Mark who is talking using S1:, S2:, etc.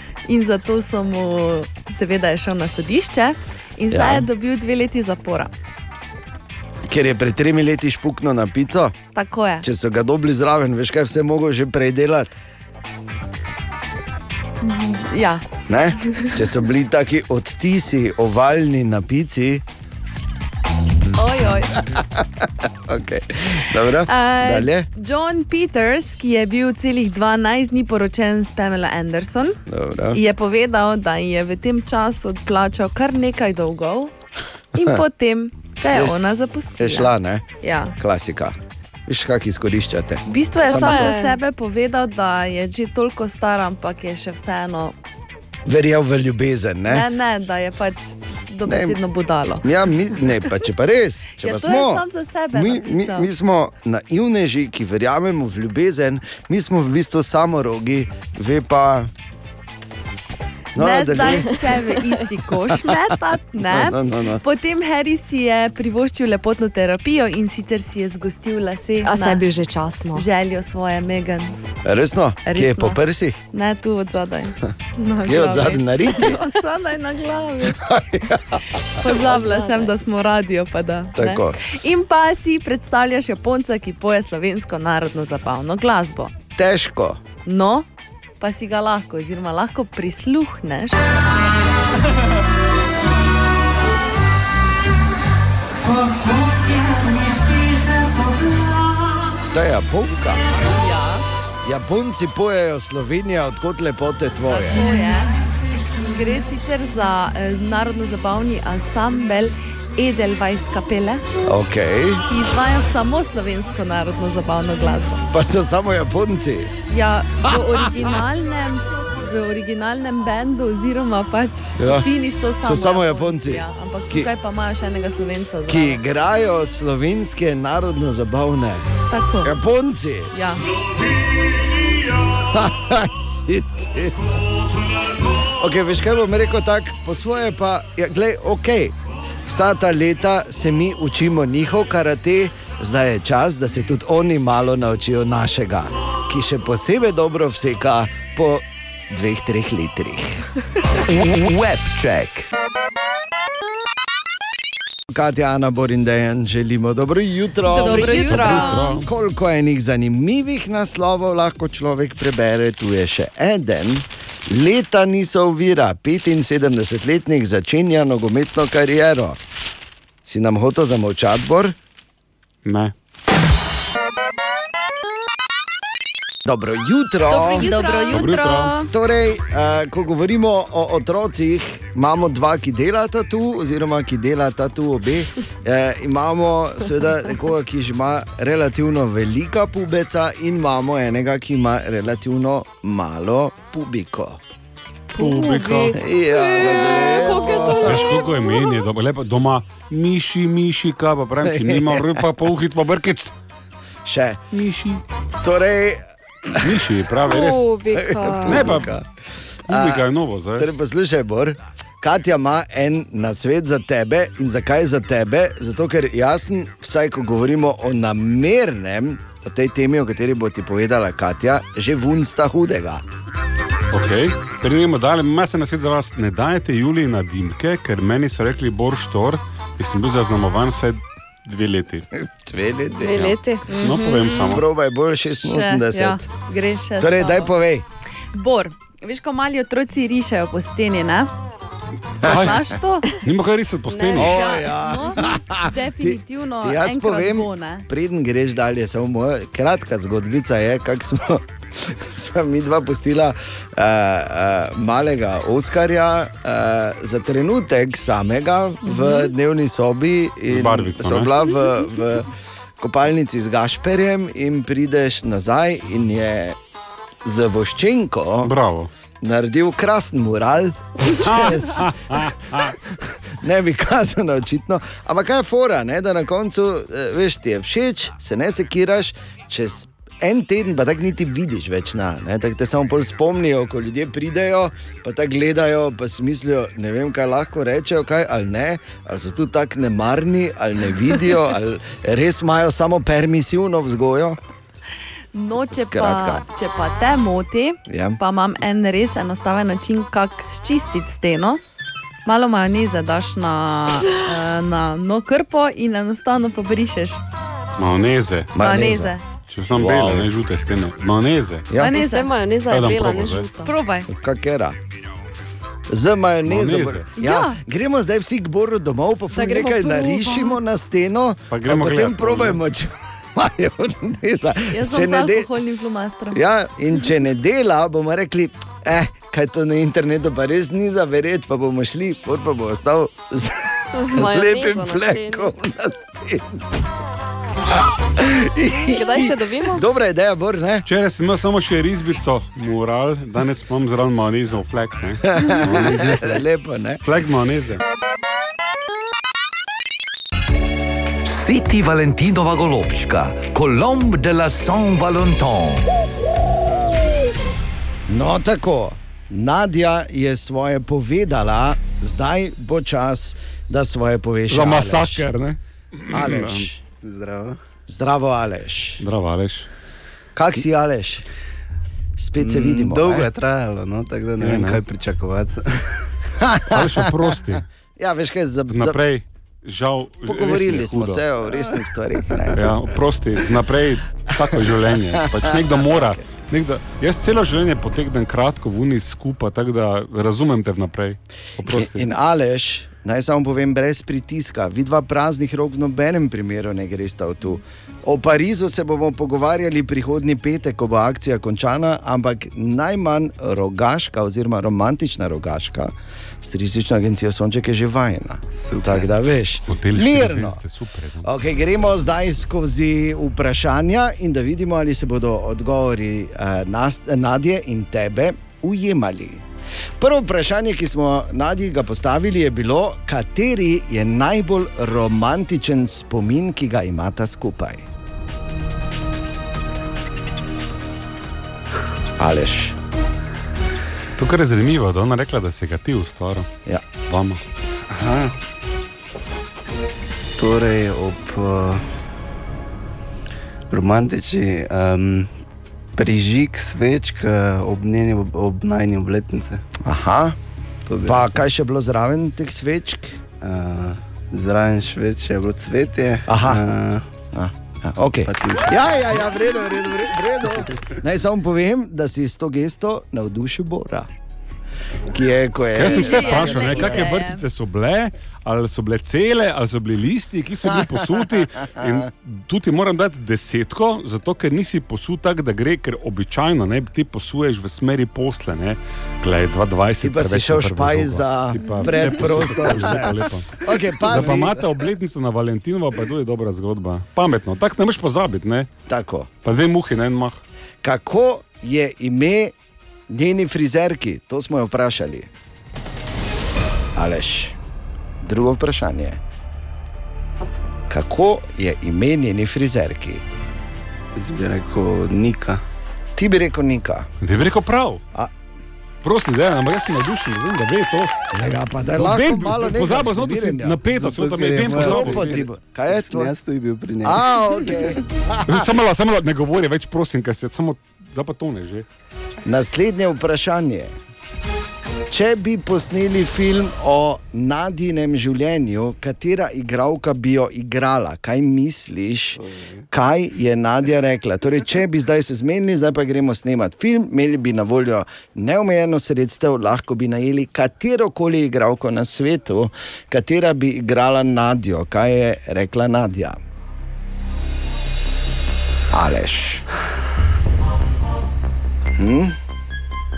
S1: in zato so mu, seveda, je šel na sodišče in zdaj
S2: Ja.
S1: ja. je dobil dve leti zapora.
S2: Ker je pred tremi leti špuknil na pico,
S1: Tako je.
S2: če so ga dobili zraven, veš kaj vse mogo že predelati.
S1: Ja.
S2: Ne? Če so bili taki odtisi, ovalni na pici,
S1: Ojoj.
S2: okay. dobro.
S1: Eh,
S2: Dalje.
S1: John Peters, ki je bil celih 12 dni poročen s Pamela Anderson,
S2: Dobro.
S1: je povedal, da ji je v tem času odplačal kar nekaj dolgov in potem te je ona zapustila.
S2: Je šla, ne?
S1: Ja.
S2: Klasika. Veš, kako izkoriščate.
S1: V bistvu je
S2: Samo
S1: sam
S2: to.
S1: za sebe povedal, da je že toliko star, ampak je še vseeno
S2: verjel v ljubezen. Ne?
S1: Ne, ne, da je pač dobesedno budalo.
S2: Ja, mi, ne, pa če pa res, če
S1: Ja,
S2: pa
S1: to je
S2: smo,
S1: sam za sebe
S2: Mi, mi,
S1: napisal.
S2: mi smo naivneži, ki verjamemo v ljubezen, mi smo v bistvu samorogi, ve pa. no,
S1: ne
S2: nadaljuj.
S1: zdaj vse v isti koš metat. ne.
S2: No, no, no, no.
S1: Potem Harry si je privoščil lepotno terapijo in sicer si je zgostil lase.
S3: A
S1: na
S3: sebi že časno.
S1: Željo svoje Megan,
S2: Resno, ki je
S1: Resno.
S2: po prsih,
S1: ne tu od zadaj.
S2: ki je od zadaj Ja. narit.
S1: od zadaj na glavi. Pozabila sem, da smo radio. Pa da, ne.
S2: Tako.
S1: In pa si predstavljaš Japonca, ki poje slovensko narodno zabavno glasbo.
S2: Težko.
S1: No, pa si ga lahko, oziroma lahko prisluhneš.
S2: To je Japonka.
S1: Ja.
S2: Japonci pojejo Slovenijo, odkot lepote tvoje.
S1: To je. Gre sicer za eh, narodno-zabavni ansambl Edelweiss Kapele,
S2: Okay.
S1: ki izvaja samo slovensko narodno-zabavno glasbo.
S2: Pa so samo Japonci.
S1: Ja, v originalnem, v originalnem bendu, oziroma pač
S2: Ja.
S1: skupini so
S2: So
S1: samo,
S2: samo Japonci.
S1: Ja, ampak
S2: Ki-
S1: tukaj pa imaš enega slovenca.
S2: Ki
S1: zraven.
S2: igrajo slovenske narodno zabavne.
S1: Tako.
S2: Japonci.
S1: Ja.
S2: Si ti. okay, veš, kaj bom rekel tako, po svoje pa, ja, glej, ok. Vsa ta leta se mi učimo njihov karate, zdaj je čas, da se tudi oni malo naučijo našega, ki še posebej dobro vseka po dveh, treh litrih.
S4: Webček.
S2: Katja, Ana, Borin, Dejan, želimo dobro jutro.
S1: Dobro Dobro jutro. jutro. Dobro
S2: Koliko enih zanimivih naslovov lahko človek prebere, tu je še eden. Leta niso uvira, 75-letnik začenja nogometno kariero. Si nam hotel zamovčati, Bor?
S5: Ne.
S2: Dobro jutro.
S1: Dobro jutro.
S5: Dobro jutro.
S2: Torej, eh, ko govorimo o otrocih, imamo dva, ki delata tu, oziroma ki delata tu obe. Eh, imamo seveda nekoga, ki že ima relativno velika pubeca, in imamo enega, ki ima relativno malo pubiko.
S5: Publiko.
S2: Ja, lepo.
S5: Veš, kako je meni, je dobro, lepo doma, miši, miši, kaj pa pravim, če nima rupa, pa uhit, pa brkic.
S2: Še.
S5: Miši.
S2: Torej,
S5: Miši, pravi, res.
S3: Ubika.
S5: Ne pa, publika je novo zdaj.
S2: torej poslušaj, Bor. Katja ima en nasvet za tebe in zakaj za tebe? Zato, ker jasno, vsaj ko govorimo o namernem, o tej temi, o kateri bo ti povedala Katja, že vunsta hudega.
S5: Okay. Prenemo dalje, ima se na svet za vas, ne dajete Juliji na dimke, ker meni so rekli Borštor, ki sem bil zaznamovan vse dve leti.
S2: Dve leti. ja.
S3: Dve leti.
S5: No, povem samo.
S2: Probaj bolj
S1: Še,
S2: 86.
S1: Mhm. ja, gre še.
S2: Torej,
S1: slabo.
S2: daj povej.
S1: Bor. Veš, ko mali otroci rišejo po steni, ne?
S5: Aj,
S1: Znaš to?
S5: nima kaj risati po steni.
S2: O, ja.
S1: No,
S2: Ti,
S1: definitivno.
S2: ti jaz
S1: enkrat
S2: povem,
S1: bo, ne.
S2: preden greš dalje, samo moja kratka zgodbica je, kako smo, smo mi dva pustila uh, uh, malega Oskarja uh, za trenutek samega v dnevni sobi. in
S5: Z barvico,
S2: Sva
S5: ne?
S2: bila v, v kopalnici z Gašperjem in prideš nazaj in je z voščenko
S5: Bravo.
S2: naredil krasen mural, čez. Ne bi kazano, očitno. Ampak kaj je fora, ne? da na koncu eh, veš, ti je všeč, se ne sekiraš, čez en teden pa tako niti vidiš več na. ne, Tako te samo bolj spomnijo, ko ljudje pridejo, pa tako gledajo, pa si mislijo, ne vem, kaj lahko rečejo, kaj ali ne, ali so tu tako nemarni, ali ne vidijo, ali res imajo samo permisivno vzgojo.
S1: No, če pa,
S2: Skratka.
S1: če pa te moti,
S2: Ja.
S1: pa imam en res enostaven način, kako ščistiti steno. Malo majoneze daš na, eh, na no krpo in enostavno pobrišeš.
S5: Majoneze.
S2: Majoneze.
S1: Majoneze.
S5: Če sem wow. bele, ne žute stene. Majoneze.
S2: Ja,
S1: Majoneze.
S3: Zdaj majoneza je
S5: Kaj dam
S3: bela,
S5: probo
S3: ne
S5: zdaj?
S3: žuta.
S1: Probaj.
S2: kakera. Z majonezo.
S5: Majoneze.
S1: Ja.
S2: Ja, gremo zdaj vsi k boru domov, pa ful
S3: Da gremo
S2: nekaj
S3: probat.
S2: narišimo na steno,
S5: Pa gremo
S2: pa potem
S5: gledat,
S2: probajmo, če majoneza.
S1: Jaz
S2: Če
S1: sem
S2: ne,
S1: ne
S2: de...
S1: alkoholni flomastrom.
S2: ja, in če ne dela, bomo rekli, eh, kaj to na internetu pa res ni za verjeti, pa bomo šli, pol pa bo ostal z, z
S3: majonezo
S2: lepim
S3: na steni.
S2: flekom na steni.
S3: Kdaj se dobimo?
S2: Dobra ideja, Bor. Ne?
S5: Včeraj sem imel samo še risbico, mural, danes imam zraven majonezo, flek.
S2: Lepo, ne?
S5: Flek majoneze.
S4: Siti Valentinova golobčka, Colombe de la Saint-Valentin.
S2: No, tako. Nadja je svoje povedala, zdaj bo čas, da svoje poveš.
S5: Za
S2: Aleš.
S5: masaker, ne?
S2: Aleš.
S6: Zdravo.
S2: Zdravo, Aleš.
S5: Zdravo, Aleš.
S2: Kak si, Aleš? Spet se
S6: Mm,
S2: vidimo.
S6: Dolgo
S2: ne?
S6: je trajalo, no, tako da ne
S2: Ja,
S6: vem,
S2: ne.
S6: kaj pričakovati.
S5: Aleš, oprosti.
S2: Ja, veš kaj, za
S5: Naprej, žal, res mi je
S2: Pogovorili smo
S5: hudo.
S2: se o resnih stvarih. ne.
S5: Ja, prosti, naprej tako je življenje. Pač nekdo mora. Nekdo, jaz celo življenje potegnem kratko, vuni skupaj, tako da razumem te naprej. Oprosti.
S2: In Aleš, naj samo povem, brez pritiska, vidva praznih rok v nobenem primeru ne gresta v tu. O Parizu se bomo pogovarjali prihodnji petek, ko bo akcija končana, ampak najmanj rogaška oziroma romantična rogaška s turistično agencijo Sonček je že vajena. Tako da veš, mirno. Okay, gremo zdaj skozi vprašanja in da vidimo, ali se bodo odgovori eh, nas, Nadje in tebe ujemali. Prvo vprašanje, ki smo Nadji ga postavili, je bilo, kateri je najbolj romantičen spomin, ki ga imata skupaj. Aleš.
S5: To, kar je zanimivo, da je ona rekla, da se ga ti ustvaril.
S2: Ja.
S5: Vama.
S6: Aha. Torej, ob uh, romantični um, prižig svečk eh, ob, njeni, ob, ob najni obletnici.
S2: Aha. Pa kaj še bilo zraven teh svečk?
S6: Uh, zraven šveč je bilo cvetje. eh,
S2: Aha. Uh, ah, ah, okay. Ja, ja, ja, v redu, v redu, v redu, v redu. Naj samo povem, da si s to gesto navdušil Bora. Ki je, ko je.
S5: Jaz sem vse vprašal, ne, kakšne vrtice so bile, ali so bile cele, ali so bili listi, ki so bili posuti. In tu ti moram dati desetko, zato ker nisi posut tak, da gre, ker običajno ne, ti posuješ v smeri posle. Ne. Glej,
S2: Ti
S5: 22.
S2: pa si
S5: preveč
S2: šel
S5: sem
S2: špaj
S5: prebrzogal.
S2: za
S5: Ti pa-
S2: predprostor,
S5: vse
S2: vse.
S5: pa lepo.
S2: Okay,
S5: Da pa
S2: pazi.
S5: imate obletnico na Valentinovo, pa je tudi dobra zgodba. Pametno, tako ne moreš pozabiti. Ne?
S2: Tako.
S5: Pa dve muhi na en mah.
S2: Kako je ime njeni frizerki? To smo jo vprašali. Aleš, drugo vprašanje. Kako je ime njeni frizerki?
S6: Jaz bi rekel Nika.
S2: Ti bi rekel Nika.
S5: Ti bi rekel prav.
S2: A,
S5: Prosti, da, ampak jaz sem navdušen, vem, da ve to.
S2: Ja, pa da je lahko
S5: No, Vem,
S2: malo nekaj
S5: Pozabil sem, da si
S2: vznemirjenja.
S5: napeto, sem tam edin pozabil.
S2: Kaj je to?
S6: Jaz tu bi bil pri njej.
S2: A, okay.
S5: Samo malo, samo malo, ne govori več, prosim, ker se samo zapatone že.
S2: Naslednje vprašanje. Če bi posneli film o nadinem življenju, katera igralka bi jo igrala, kaj misliš, kaj je Nadja rekla? Torej, če bi zdaj se zmenili, zdaj pa gremo snemati film, imeli bi na voljo neomejeno sredstev, lahko bi najeli katero koli igralko na svetu, katera bi igrala Nadjo, kaj je rekla Nadja. Aleš. Hm?